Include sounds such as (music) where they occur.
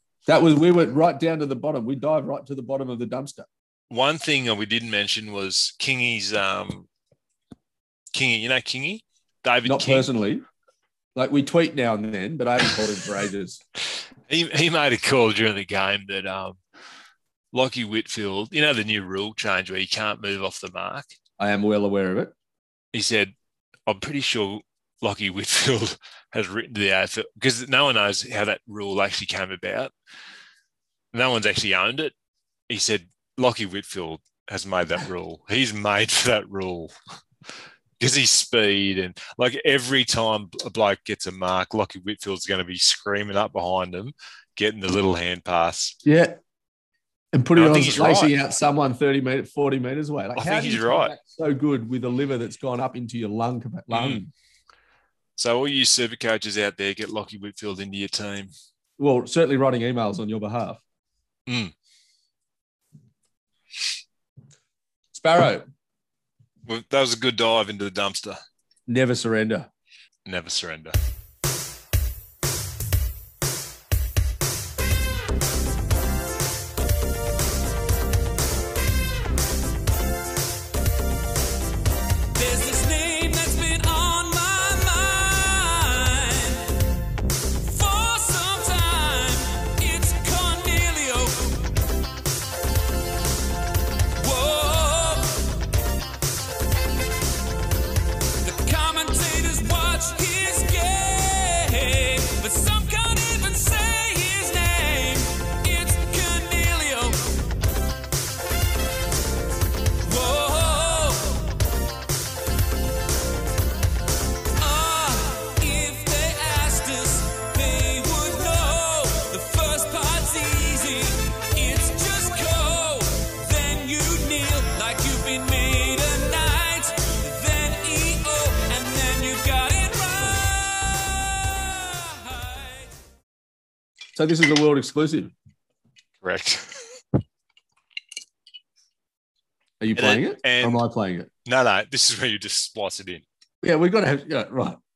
That was we went right down to the bottom. We dive right to the bottom of the dumpster. one thing that we didn't mention was Kingy's um, Kingy. You know Kingy, David Not King. personally. Like we tweet now and then, but I haven't called him for ages. He he made a call during the game that um, Lockie Whitfield. You know the new rule change where you can't move off the mark. I am well aware of it. he said, I'm pretty sure Lockie Whitfield (laughs) has written to the AFL because no one knows how that rule actually came about. No one's actually owned it. He said, Lockie Whitfield has made that rule. He's made for that rule (laughs) because his speed and like every time a bloke gets a mark, Lockie Whitfield's going to be screaming up behind him, getting the little hand pass. Yeah. And putting No, I on think he's lacing right. out someone 30 meter, 40 meters away. Like, I how think do he's you come right. back So good with a liver that's gone up into your lung. capa- lung. Hmm. So all you super coaches out there, get Lockie Whitfield into your team. Well, certainly writing emails on your behalf. Mm. Sparrow, Well, that was a good dive into the dumpster. never surrender. Never surrender. There's this name that's been on my mind for some time. It's Cornelio. Whoa. The commentators watch his game, but some can't even say his name. It's Cornelio. Whoa. Ah, if they asked us, they would know. The first part's easy, it's just cold. Then you kneel like you've been made a knight. Then EO, and then you got it right. So this is a world exclusive. Correct. (laughs) Are you And- playing it? and- or am I playing it? No, no, this is where you just splice it in. (laughs) Yeah, we've got to have yeah, right.